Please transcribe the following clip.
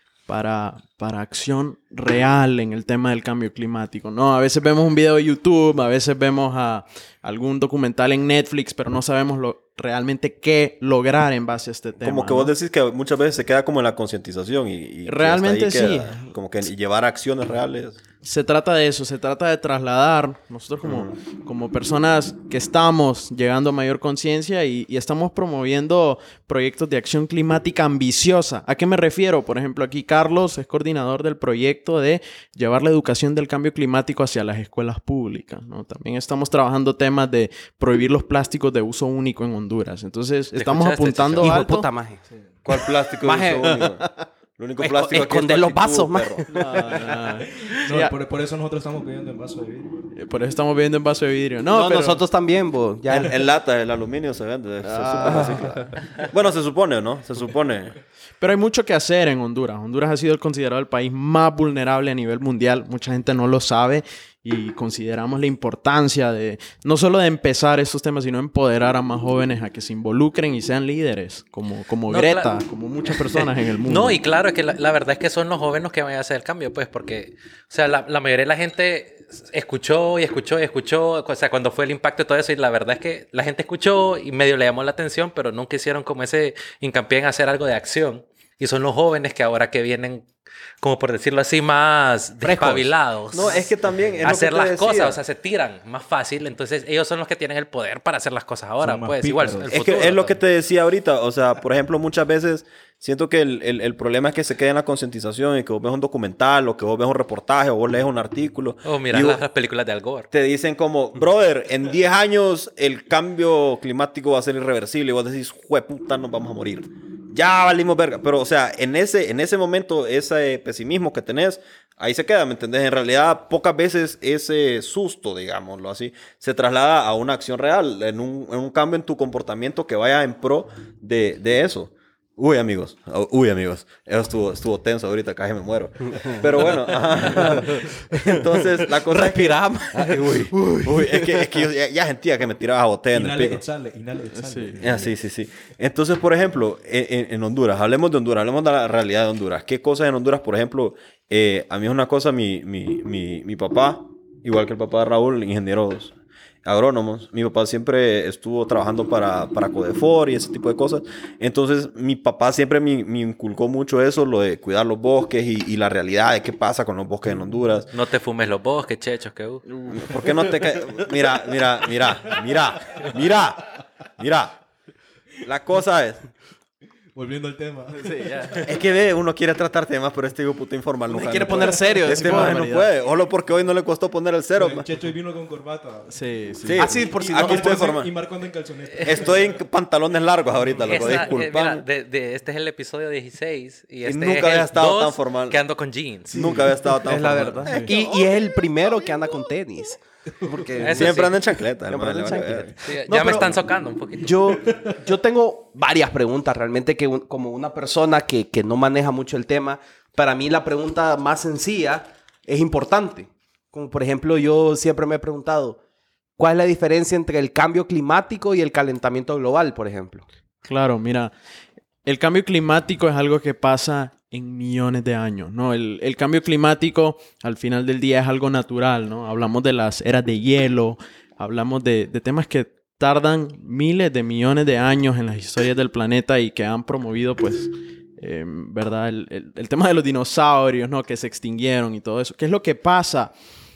para, para acción real en el tema del cambio climático. No, a veces vemos un video de YouTube, a veces vemos a algún documental en Netflix, pero no sabemos lo, realmente qué lograr en base a este tema. Como que ¿no? vos decís que muchas veces se queda como en la concientización y, Realmente sí. queda. Como que llevar acciones reales. Se trata de eso, se trata de trasladar, nosotros como, como personas que estamos llegando a mayor conciencia y, y estamos promoviendo proyectos de acción climática ambiciosa. ¿A qué me refiero? Por ejemplo, aquí Carlos es coordinador del proyecto de llevar la educación del cambio climático hacia las escuelas públicas. ¿no? También estamos trabajando temas de prohibir los plásticos de uso único en Honduras. Entonces, estamos apuntando de maje. ¿Cuál plástico es uso único? Lo único Esco- plástico aquí es esconder los vasos, maje. perro. No, no, no. No, Ya. por, por eso nosotros estamos pidiendo en vaso de vidrio. Eh, Por eso estamos viendo en vaso de vidrio. No, No, pero- nosotros también, bo. Ya. En, en lata, el aluminio se vende. se Ah. supone recicla. Bueno, se supone, ¿no? Se supone. Pero hay mucho que hacer en Honduras. Honduras ha sido considerado el país más vulnerable a nivel mundial. Mucha gente no lo sabe y consideramos la importancia de no solo de empezar estos temas, sino empoderar a más jóvenes a que se involucren y sean líderes, como, como No, Greta, como muchas personas en el mundo. No, y claro, es que la, la verdad es que son los jóvenes los que van a hacer el cambio, pues, porque, o sea, la, la mayoría de la gente escuchó y escuchó y escuchó, o sea, cuando fue el impacto y todo eso, y la verdad es que la gente escuchó y medio le llamó la atención, pero nunca hicieron como ese hincapié en hacer algo de acción. Y son los jóvenes que ahora que vienen, como por decirlo así, más despabilados. No, es que también. es lo que hacer te las decía. cosas, o sea, se tiran más fácil, entonces ellos son los que tienen el poder para hacer las cosas ahora, Son pues, igual. el Es que futuro es lo que te decía ahorita. O sea, por ejemplo, muchas veces siento que el, el- el problema es que se queda en la concientización y que vos ves un documental o que vos ves un reportaje o vos lees un artículo. O mira y vos- las, las películas de Al Gore. te dicen como, brother, en 10 años el cambio climático va a ser irreversible. Y vos decís, puta, nos vamos a morir. Ya valimos verga. Pero, o sea, en ese, en ese momento, ese pesimismo que tenés, ahí se queda, ¿me entendés? En realidad, pocas veces ese susto, digámoslo así, se traslada a una acción real, en un, en un cambio en tu comportamiento que vaya en pro de, de eso. Uy, amigos. Oh, Uy, amigos. Eso estuvo, estuvo tenso ahorita, casi me muero. Pero bueno. ajá. Entonces, la cosa es que- Respiramos. Ay, uy, uy, es que, es que yo ya, ya sentía que me tiraba botella en el pico. exhale, inhale, exhale. Sí. Ah, sí, sí, sí. Entonces, por ejemplo, en, en- en Honduras, hablemos de Honduras, hablemos de la realidad de Honduras. ¿Qué cosas en Honduras, por ejemplo, eh, a mí es una cosa, mi, mi, mi, mi papá, igual que el papá de Raúl, ingenieros agrónomos, mi papá siempre estuvo trabajando para, para Codefor y ese tipo de cosas. Entonces, mi papá siempre me, me inculcó mucho eso, lo de cuidar los bosques y, y la realidad de qué pasa con los bosques en Honduras. No te fumes los bosques, chechos, que... uh. ¿Por qué no te? Mira, mira, mira, mira, mira, mira. La cosa es, Volviendo al tema. es que ve, uno quiere tratar temas, pero este hijo puta informal nunca. quiere no poner puede. serio, Este maje no puede. Solo porque hoy no le costó poner el cero. El Checho hoy vino con corbata. Sí, sí. Sí, Ah, sí, por si aquí no- estoy Y formal. Marco anda en calzonete. Estoy en pantalones largos ahorita, loco. Eh, Disculpame. de- de- este es el episodio 16 y este nunca es había el estado 2 tan formal. que ando con jeans. Nunca había estado tan Es la formal. verdad. Y, y es el primero que anda con tenis. Porque Siempre sí. anda en chancleta. Siempre chancleta. verga. Sí, No, ya me están socando un poquito. yo, yo tengo varias preguntas realmente que un- como una persona que, que no maneja mucho el tema, para mí la pregunta más sencilla es importante. Como por ejemplo, yo siempre me he preguntado, ¿cuál es la diferencia entre el cambio climático y el calentamiento global, por ejemplo? Claro, mira, el cambio climático es algo que pasa en millones de años, ¿no? El, el cambio climático al final del día es algo natural, ¿no? Hablamos de las eras de hielo, hablamos de, de temas que tardan miles de millones de años en las historias del planeta y que han promovido, pues, eh, ¿verdad? El, el- el tema de los dinosaurios, ¿no? Que se extinguieron y todo eso. ¿Qué es lo que pasa?